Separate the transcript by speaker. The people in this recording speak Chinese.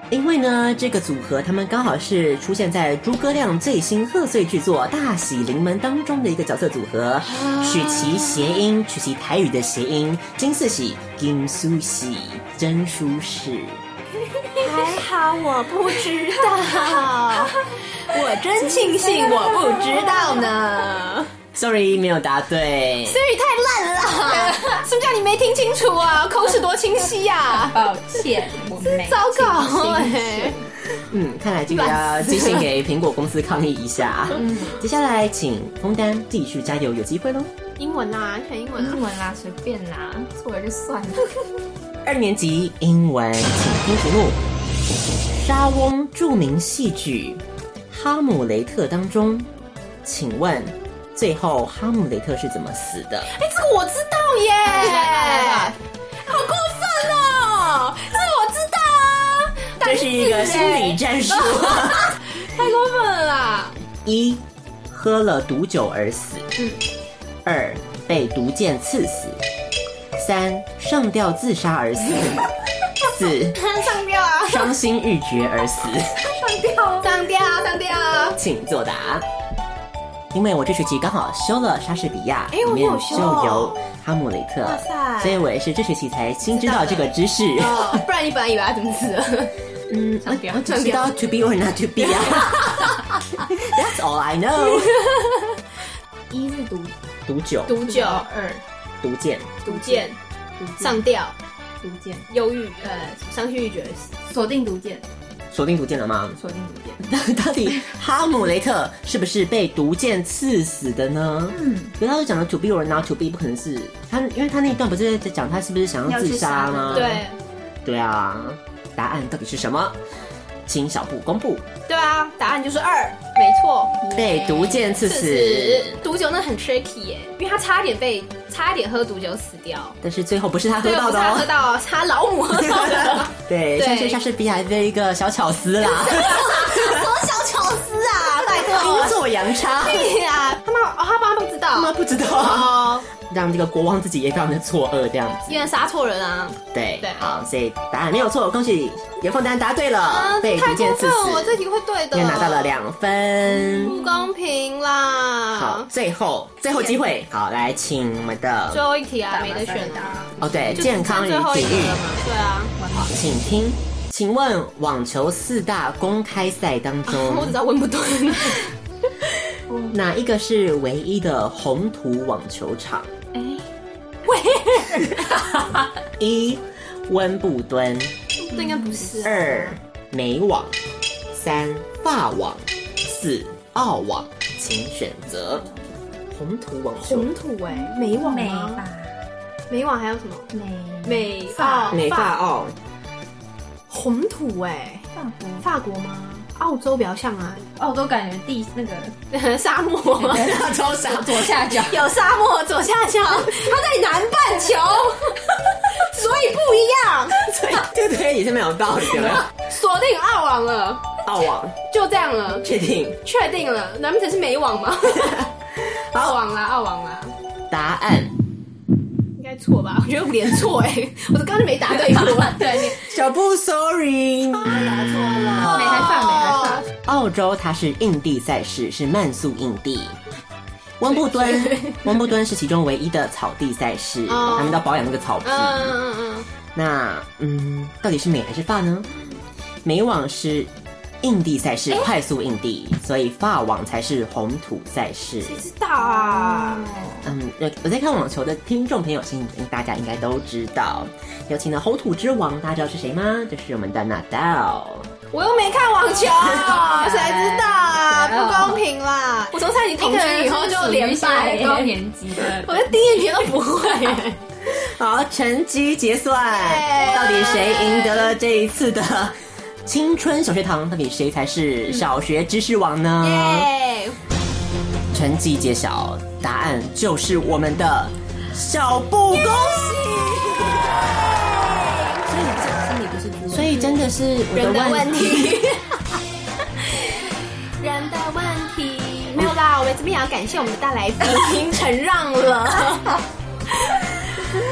Speaker 1: 因为呢，这个组合他们刚好是出现在诸葛亮最新贺岁剧作《大喜临门》当中的一个角色组合，取其谐音，取其台语的谐音，金四喜、金苏喜、真舒适。
Speaker 2: 还好我不知道， 我真庆幸我不知道呢。
Speaker 1: Sorry，没有答对。
Speaker 2: Siri 太烂 了啦，是不是叫你没听清楚啊？口齿多清晰 呀、啊！
Speaker 3: 抱歉，我没。
Speaker 2: 糟糕哎、
Speaker 1: 嗯，看来这个要寄信给苹果公司抗议一下。嗯，接下来请枫丹继续加油，有机会喽。
Speaker 2: 英文啊，全英文啊
Speaker 3: 英。文啦，随便啦，错了就算了。
Speaker 1: 二年级英文，请听题目：莎翁著名戏剧《哈姆雷特》当中，请问最后哈姆雷特是怎么死的？
Speaker 2: 哎、这个我知道 耶，好过分哦！这个我知道啊，
Speaker 1: 这是一个心理战术。
Speaker 2: 太过分了啦！嗯
Speaker 1: 一，喝了毒酒而死；二，被毒箭刺死；三，上吊自杀而 死；四，
Speaker 2: 上吊啊，
Speaker 1: 伤心欲绝而死。
Speaker 2: 上吊啊，上吊啊！
Speaker 1: 请作答。因为我这学期刚好修了莎士比亚，
Speaker 2: 哎我
Speaker 1: 里面
Speaker 2: 有修
Speaker 1: 就
Speaker 2: 哦
Speaker 1: 有哈姆雷特，
Speaker 2: 塞
Speaker 1: 所以我也是这学期才新知道这个知识。
Speaker 2: 哦，不然你本来以为他怎么死 的？
Speaker 1: 嗯，我
Speaker 3: 标
Speaker 1: 我只知道 to be or not to be 啊，That's all I know。
Speaker 3: 一是毒
Speaker 1: 毒酒、
Speaker 2: 毒酒、
Speaker 3: 二
Speaker 1: 毒箭，
Speaker 2: 毒箭、上吊、
Speaker 3: 毒箭，
Speaker 2: 嗯忧郁，呃，伤心欲绝而死。
Speaker 3: 锁定毒箭，
Speaker 1: 锁定毒箭了吗？
Speaker 3: 锁定毒箭。
Speaker 1: 到底哈姆雷特是不是被毒箭刺死的呢？嗯，因为他就讲了 to be or not to be，不可能是他，因为他那一段不是在讲他是不是想要
Speaker 3: 要去
Speaker 1: 自杀
Speaker 3: 杀
Speaker 1: 吗？
Speaker 2: 对，
Speaker 1: 对啊，答案到底是什么？请小布公布。
Speaker 2: 对啊，答案就是二，没错。
Speaker 1: 被毒箭刺
Speaker 2: 刺
Speaker 1: 死，
Speaker 2: 死毒酒那很 tricky 耶、因为他差点被差点喝毒酒死掉。
Speaker 1: 但是最后不是他喝
Speaker 2: 对，
Speaker 1: 到
Speaker 2: 啊不是
Speaker 1: 的
Speaker 2: 他喝
Speaker 1: 哦。
Speaker 2: 到，是他老母喝到的。
Speaker 1: 对，
Speaker 2: 对
Speaker 1: 像是莎士比亚的一个小巧思啦，
Speaker 2: 什么小巧思啊，拜
Speaker 1: 阴
Speaker 2: 托！
Speaker 1: 错阳差，
Speaker 2: 对呀，他妈哦，他妈不知
Speaker 1: 他妈
Speaker 2: 道
Speaker 1: 不知道啊，
Speaker 2: 哦，
Speaker 1: 让这个国王自己也非常的错愕这样子。
Speaker 2: 因为杀错人啊！
Speaker 1: 对，
Speaker 2: 对
Speaker 1: 好，所以答案没有错，恭喜严凤丹答对了，
Speaker 2: 啊，
Speaker 1: 哦被
Speaker 2: 这
Speaker 1: 毒
Speaker 2: 太
Speaker 1: 箭
Speaker 2: 过
Speaker 1: 刺
Speaker 2: 分了，我
Speaker 1: 死，
Speaker 2: 这题会对的。
Speaker 1: 也拿到了，两分。
Speaker 2: 不公平啦！
Speaker 1: 好，，最后最后机会，好，来请我们
Speaker 2: 最
Speaker 1: 的
Speaker 2: 后一题啊，没得选啊，
Speaker 1: 哦，对，
Speaker 2: 就
Speaker 1: 健康与
Speaker 2: 只剩最后
Speaker 1: 体
Speaker 2: 一题
Speaker 1: 育
Speaker 2: 了，嘛。对啊，
Speaker 1: 好，请听，请问网球四大公开赛当中，
Speaker 2: 我只知道温布顿。
Speaker 1: 哪一个是唯一的红土网球场？哎，喂，一温布敦，
Speaker 2: 这应该不是啊
Speaker 1: 二美网，三法网，四澳网，请选择。红土网球，
Speaker 2: 红土哎，美网
Speaker 3: 美
Speaker 2: 吗？
Speaker 3: 吧，
Speaker 2: 美网还有什么？
Speaker 3: 美
Speaker 2: 美哦澳
Speaker 1: 美法哦澳，
Speaker 2: 红土哎，
Speaker 3: 法国
Speaker 2: 法国吗？澳洲比较像啊，
Speaker 3: 哦，我都感觉地那 个
Speaker 2: 沙漠。
Speaker 1: 大洲啥
Speaker 3: 左下角
Speaker 2: 有沙漠左下角，它在南半 球，所以不一样。
Speaker 1: 这个推理是没有道理 的。
Speaker 2: 锁定澳网了，
Speaker 1: 澳网，
Speaker 2: 就这样了，
Speaker 1: 确定
Speaker 2: 确定了。难不成是美网 吗？澳网啦，澳网啦，
Speaker 1: 答案。
Speaker 2: 应该错吧？我觉得五连错哎、我刚刚就没答对过。 对，
Speaker 1: 小布，sorry，
Speaker 3: 美还放美还放。
Speaker 1: 澳洲它是硬地赛事，是慢速硬地。温布敦，温布敦是其中唯一的草地赛事，
Speaker 2: 哦
Speaker 1: 他们要保养那个草皮。
Speaker 2: 嗯嗯嗯
Speaker 1: 那嗯，到底是美还是法呢？美网是硬地赛事，快速硬地，所以法网才是红土赛事。
Speaker 2: 嗯，知道啊。
Speaker 1: 嗯，有有在看网球的听众朋友，相信大家应该都知道，有请的红土之王，大家知道是谁吗？就是我们的纳豆。
Speaker 2: 我又没看网 球，谁知道啊？不公平啦！我从蔡你同学以后就连败
Speaker 3: 是属于现在高年级 的
Speaker 2: 我连第一题都不会、
Speaker 1: 好，成绩结算，
Speaker 2: 耶
Speaker 1: 到底谁赢得了这一次的青春小学堂？到底谁才是小学知识王呢？
Speaker 2: 耶！
Speaker 1: 成绩揭晓，答案就是我们的小布恭喜。所以真的是我的
Speaker 2: 人的
Speaker 1: 问
Speaker 2: 问 题，人的问题没有啦。我们这边也要感谢我们的大来宾承让了，